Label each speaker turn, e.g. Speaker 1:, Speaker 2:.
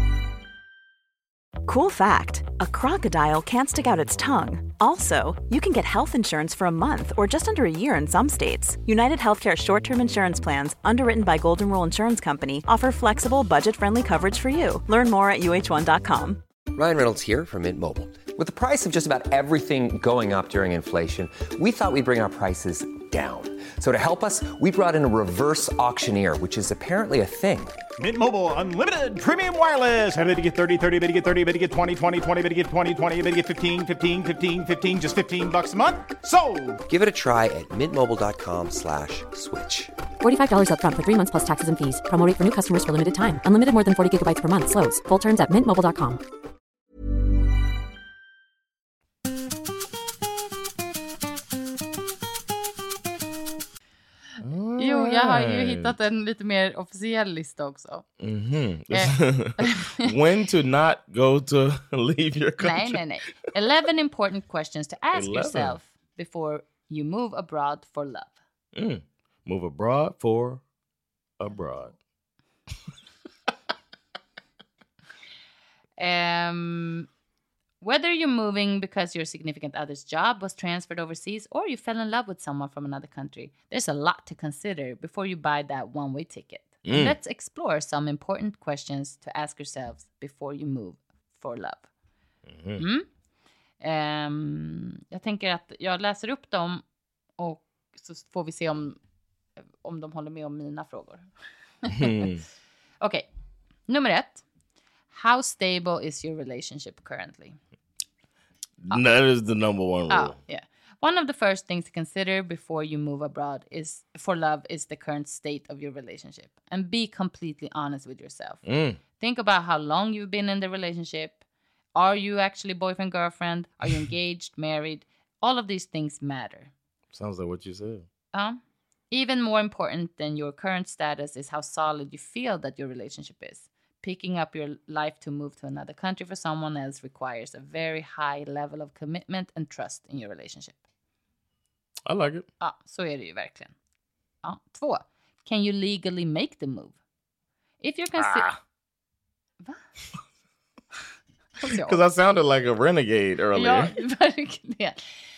Speaker 1: Cool fact a crocodile can't stick out its tongue. Also, you can get health insurance for a month or just under a year in some states. United Healthcare short term insurance plans, underwritten by Golden Rule Insurance Company, offer flexible, budget friendly coverage for you. Learn more at uh1.com.
Speaker 2: Ryan Reynolds here from Mint Mobile. With the price of just about everything going up during inflation, we thought we'd bring our prices down. So to help us, we brought in a reverse auctioneer, which is apparently a thing.
Speaker 3: Mint Mobile unlimited premium wireless. Ready to get 30, 30, ready to get 30, ready to get 20, 20, 20, ready to get 20, 20, ready to get 15, 15, 15, 15 just 15 bucks a month. Sold.
Speaker 2: Give it a try at mintmobile.com slash switch.
Speaker 4: $45 upfront for three months plus taxes and fees. Promo rate for new customers for limited time. Unlimited more than 40 gigabytes per month. Slows. Full terms at mintmobile.com.
Speaker 5: Jo, jag har ju hittat en lite mer officiell lista också.
Speaker 6: Mm-hmm. when to not go to leave your country?
Speaker 5: Nej, nej, nej. 11 important questions to ask
Speaker 6: 11.
Speaker 5: yourself before you move abroad for love.
Speaker 6: Mm. Move abroad for abroad.
Speaker 5: Um, whether you're moving because your significant other's job was transferred overseas or you fell in love with someone from another country, there's a lot to consider before you buy that one way ticket.
Speaker 6: Mm.
Speaker 5: Let's explore some important questions to ask yourselves before you move for love. Mm. Ehm, jag tänker att jag läser upp dem och så får vi se om, om de håller med om mina frågor.
Speaker 6: Hmm.
Speaker 5: Okej, nummer ett. How stable is your relationship currently?
Speaker 6: That is the number one
Speaker 5: Oh,
Speaker 6: rule.
Speaker 5: yeah. One of the first things to consider before you move abroad is for love is the current state of your relationship and be completely honest with yourself.
Speaker 6: Mm.
Speaker 5: Think about how long you've been in the relationship. Are you actually boyfriend girlfriend? Are you engaged, married? All of these things matter.
Speaker 6: Sounds like what you said.
Speaker 5: Um, even more important than your current status is how solid you feel that your relationship is. Picking up your life to move to another country for someone else requires a very high level of commitment and trust in your relationship.
Speaker 6: I like it.
Speaker 5: Ja, så är det ju verkligen. Ja, två. Can you legally make the move? If you're considering...
Speaker 6: Ah.
Speaker 5: Va? Oh.
Speaker 6: Because I sounded like a renegade
Speaker 5: Ja,
Speaker 6: earlier.
Speaker 5: verkligen.